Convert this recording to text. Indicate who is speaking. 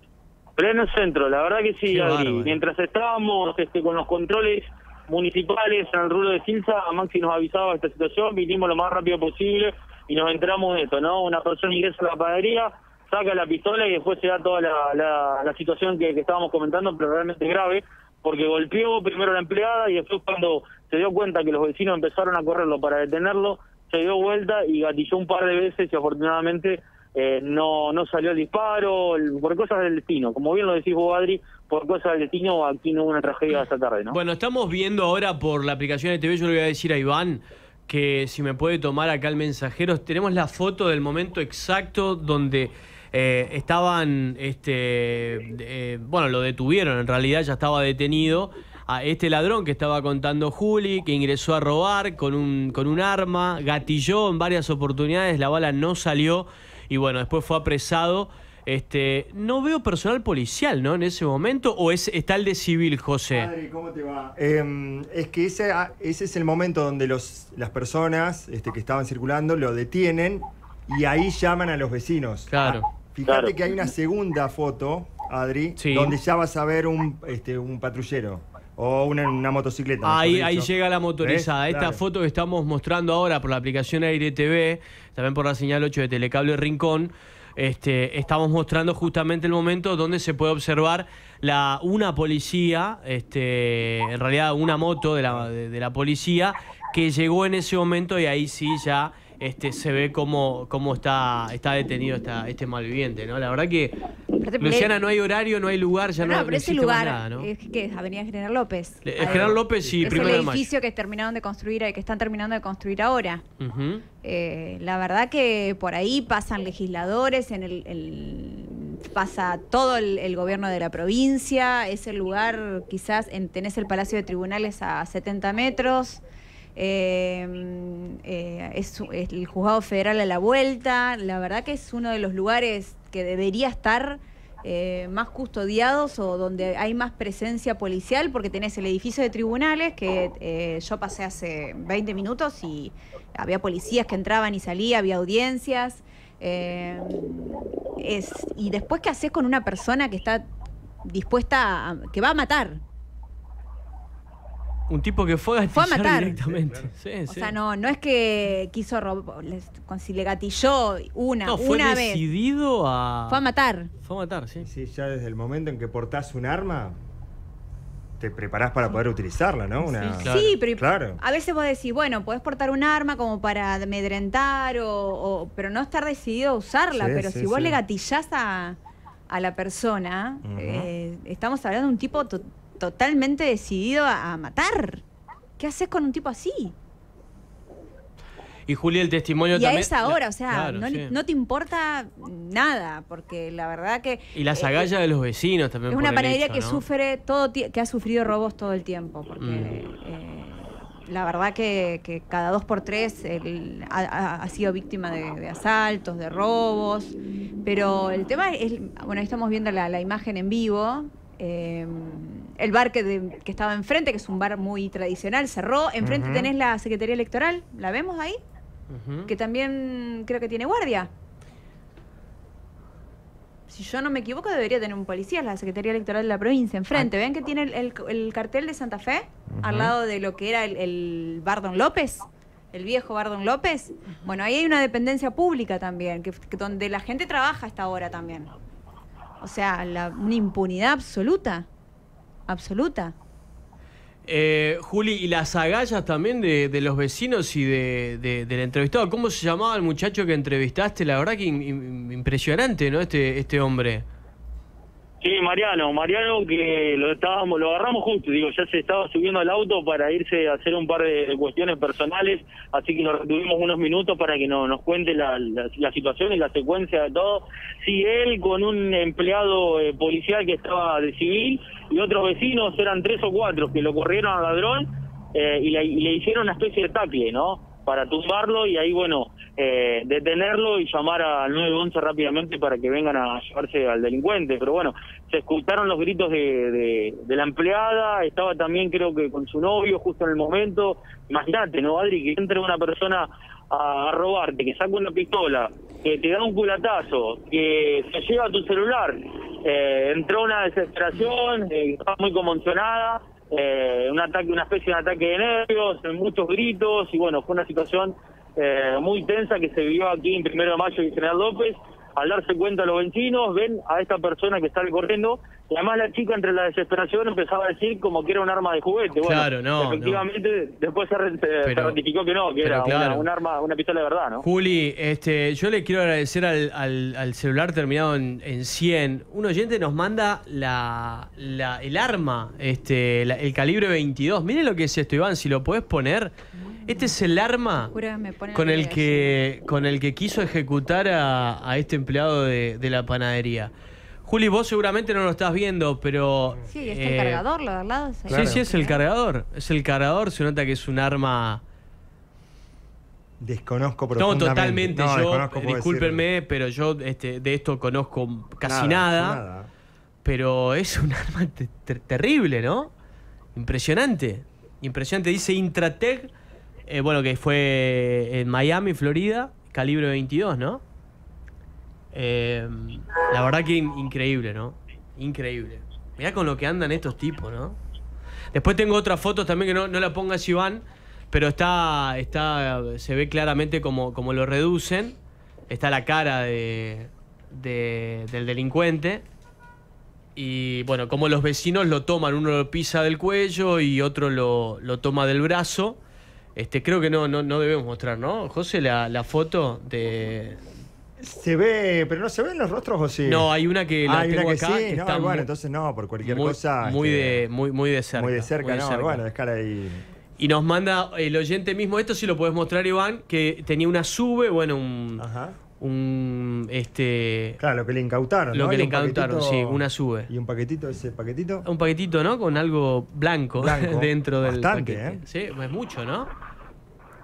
Speaker 1: Pleno centro, la verdad que sí, Adri. Mientras estábamos este, con los controles municipales en el rulo de Silsa, Maxi nos avisaba de esta situación, vinimos lo más rápido posible y nos enteramos de esto, ¿no? Una persona ingresa a la panadería, saca la pistola y después se da toda la, la, situación que, estábamos comentando, pero realmente grave, porque golpeó primero a la empleada y después cuando se dio cuenta que los vecinos empezaron a correrlo para detenerlo, se dio vuelta y gatilló un par de veces y afortunadamente eh, no, no salió el disparo, por cosas del destino. Como bien lo decís vos, Adri, por cosas del destino aquí no hubo una tragedia esta tarde, ¿no?
Speaker 2: Bueno, estamos viendo ahora por la aplicación de TV, yo le voy a decir a Iván que si me puede tomar acá el mensajero, tenemos la foto del momento exacto donde eh, estaban, este, eh, bueno, lo detuvieron, en realidad ya estaba detenido a este ladrón que estaba contando Juli, que ingresó a robar con un, con un arma, gatilló en varias oportunidades, la bala no salió y bueno, después fue apresado. Este, no veo personal policial, ¿no? En ese momento, o es está el de civil, José.
Speaker 3: Padre, ¿cómo te va? Em, es que ese, ah, ese es el momento donde los, las personas este, que estaban circulando lo detienen y ahí llaman a los vecinos.
Speaker 2: Claro.
Speaker 3: Fíjate que hay una segunda foto, Adri, donde ya vas a ver un, este, un patrullero. O una, motocicleta.
Speaker 2: Ahí, ahí llega la motorizada. Esta foto que estamos mostrando ahora por la aplicación Aire TV, también por la señal 8 de Telecable Rincón, este, estamos mostrando justamente el momento donde se puede observar la, una policía, este, en realidad una moto de la, de la policía, que llegó en ese momento y ahí sí ya este, se ve cómo, cómo está, está detenido esta, este malviviente, ¿no? La verdad que, Luciana, no hay horario, no hay lugar, ya no, no pero ese lugar nada, ¿no?
Speaker 4: es que es Avenida General López.
Speaker 2: General López y
Speaker 4: es el edificio que terminaron de construir, que están terminando de construir ahora. Eh, la verdad que por ahí pasan legisladores, en el, pasa todo el, gobierno de la provincia, es el lugar, quizás en, tenés el Palacio de Tribunales a 70 metros. Em, eh, es, el juzgado federal a la vuelta. La verdad que es uno de los lugares que debería estar eh, más custodiados o donde hay más presencia policial, porque tenés el edificio de tribunales que eh, yo pasé hace 20 minutos y había policías que entraban y salían, había audiencias. Em, y después, ¿qué haces con una persona que está dispuesta a, que va a matar?
Speaker 2: Un tipo que fue a,
Speaker 4: fue a matar.
Speaker 2: directamente.
Speaker 4: o sea, no, no es que quiso robar, si le gatilló una, no,
Speaker 2: fue
Speaker 4: una
Speaker 2: decidido a.
Speaker 4: Fue a matar.
Speaker 2: Fue a matar, sí.
Speaker 3: Sí, ya desde el momento en que portás un arma, te preparás para poder utilizarla, ¿no?
Speaker 4: sí, pero claro. a veces vos decís, bueno, podés portar un arma como para amedrentar, o, pero no estar decidido a usarla. pero si vos le gatillás a, a la persona, eh, estamos hablando de un tipo totalmente decidido a, matar. ¿Qué haces con un tipo así?
Speaker 2: Y Julia, el testimonio
Speaker 4: también.
Speaker 2: Y a
Speaker 4: esa hora, o sea, no, te importa nada, porque la verdad que.
Speaker 2: Y la agallas eh, de los vecinos también.
Speaker 4: Es una panadería que sufre todo, que ha sufrido robos todo el tiempo, porque. Mm. Eh, la verdad que, cada dos por tres ha, sido víctima de, asaltos, de robos, pero el tema es, bueno, ahí estamos viendo la, imagen en vivo, eh, el bar que, estaba enfrente, que es un bar muy tradicional, cerró. Enfrente tenés la Secretaría Electoral, ¿la vemos ahí? Que también creo que tiene guardia. Si yo no me equivoco, debería tener un policía, la Secretaría Electoral de la provincia, enfrente. Ah. ¿Ven que tiene el, cartel de Santa Fe? Al lado de lo que era el, Bardon López el viejo Bardon López. Bueno, ahí hay una dependencia pública también, que, donde la gente trabaja a esta hora también. O sea, una impunidad absoluta absoluta.
Speaker 2: Eh, Juli, y las agallas también de, los vecinos y de, del entrevistado. ¿Cómo se llamaba el muchacho que entrevistaste? La verdad que impresionante, ¿no? Este, este hombre.
Speaker 1: Sí, Mariano, Mariano que lo estábamos, lo agarramos justo, digo, ya se estaba subiendo al auto para irse a hacer un par de, cuestiones personales, así que nos retuvimos unos minutos para que nos cuente la, situación y la secuencia de todo. Sí, él con un empleado eh, policial que estaba de civil y otros vecinos, eran tres o cuatro, que lo corrieron al ladrón eh, y, le, y le hicieron una especie de tacle, ¿no? Para tumbarlo y ahí, bueno, eh, detenerlo y llamar al 911 rápidamente para que vengan a llevarse al delincuente. Pero bueno, se escucharon los gritos de, de, la empleada, estaba también creo que con su novio justo en el momento. Imagínate, ¿no, Adri? Que entre una persona a, robarte, que saca una pistola, que te da un culatazo, que se lleva tu celular. Eh, entró una desesperación, eh, estaba muy conmocionada eh, un ataque, una especie de ataque de nervios, muchos gritos y bueno, fue una situación eh, muy tensa que se vivió aquí en Primero de Mayo y General López al darse cuenta los vecinos, ven a esta persona que sale corriendo, y además la chica entre la desesperación empezaba a decir como que era un arma de juguete. Bueno,
Speaker 2: claro, no,
Speaker 1: efectivamente después se, ratificó que no, que era un arma, una pistola de verdad, ¿no?
Speaker 2: Juli, este, yo le quiero agradecer al, al, celular terminado en, en, 100. Un oyente nos manda la, la el arma, este, el calibre 22. Miren lo que es esto, Iván, si lo puedes poner. Este es el arma con el que con el que quiso ejecutar a, este empleado de, la panadería. Juli, vos seguramente no lo estás viendo, pero...
Speaker 4: Sí, está el eh, cargador, lo de al lado.
Speaker 2: Sí, sí, es el cargador. Es el cargador, se nota que es un arma...
Speaker 3: Desconozco profundamente.
Speaker 2: No, totalmente. yo, discúlpenme, pero yo este, de esto conozco casi nada, Pero es un arma terrible, ¿no? Impresionante. Impresionante. Dice Intratec eh, bueno, que fue en Miami, Florida, calibre 22, ¿no? Eh, la verdad que increíble, ¿no? Increíble. Mirá con lo que andan estos tipos, ¿no? Después tengo otras fotos también que no, no la pongas, Iván, pero está, está, se ve claramente como lo reducen. Está la cara de, del delincuente. Y bueno, como los vecinos lo toman, uno lo pisa del cuello y otro lo, lo toma del brazo. Este, creo que no, no, no debemos mostrar, ¿no? José, la, la foto de,
Speaker 3: se ve, pero no se ven los rostros o sí.
Speaker 2: No, hay una que la
Speaker 3: ah,
Speaker 2: tengo acá.
Speaker 3: Sí, no, bueno, entonces no, por cualquier cosa.
Speaker 2: Muy de, muy, muy de cerca.
Speaker 3: Muy de cerca, no, bueno, dejar ahí.
Speaker 2: Y nos manda el oyente mismo, esto sí lo puedes mostrar, Iván, que tenía una sube, bueno, un, Ajá un este
Speaker 3: claro lo que le incautaron
Speaker 2: lo que le incautaron sí una sube
Speaker 3: y un paquetito ese paquetito
Speaker 2: un paquetito no con algo blanco, dentro del
Speaker 3: Bastante,
Speaker 2: ¿eh? sí es mucho no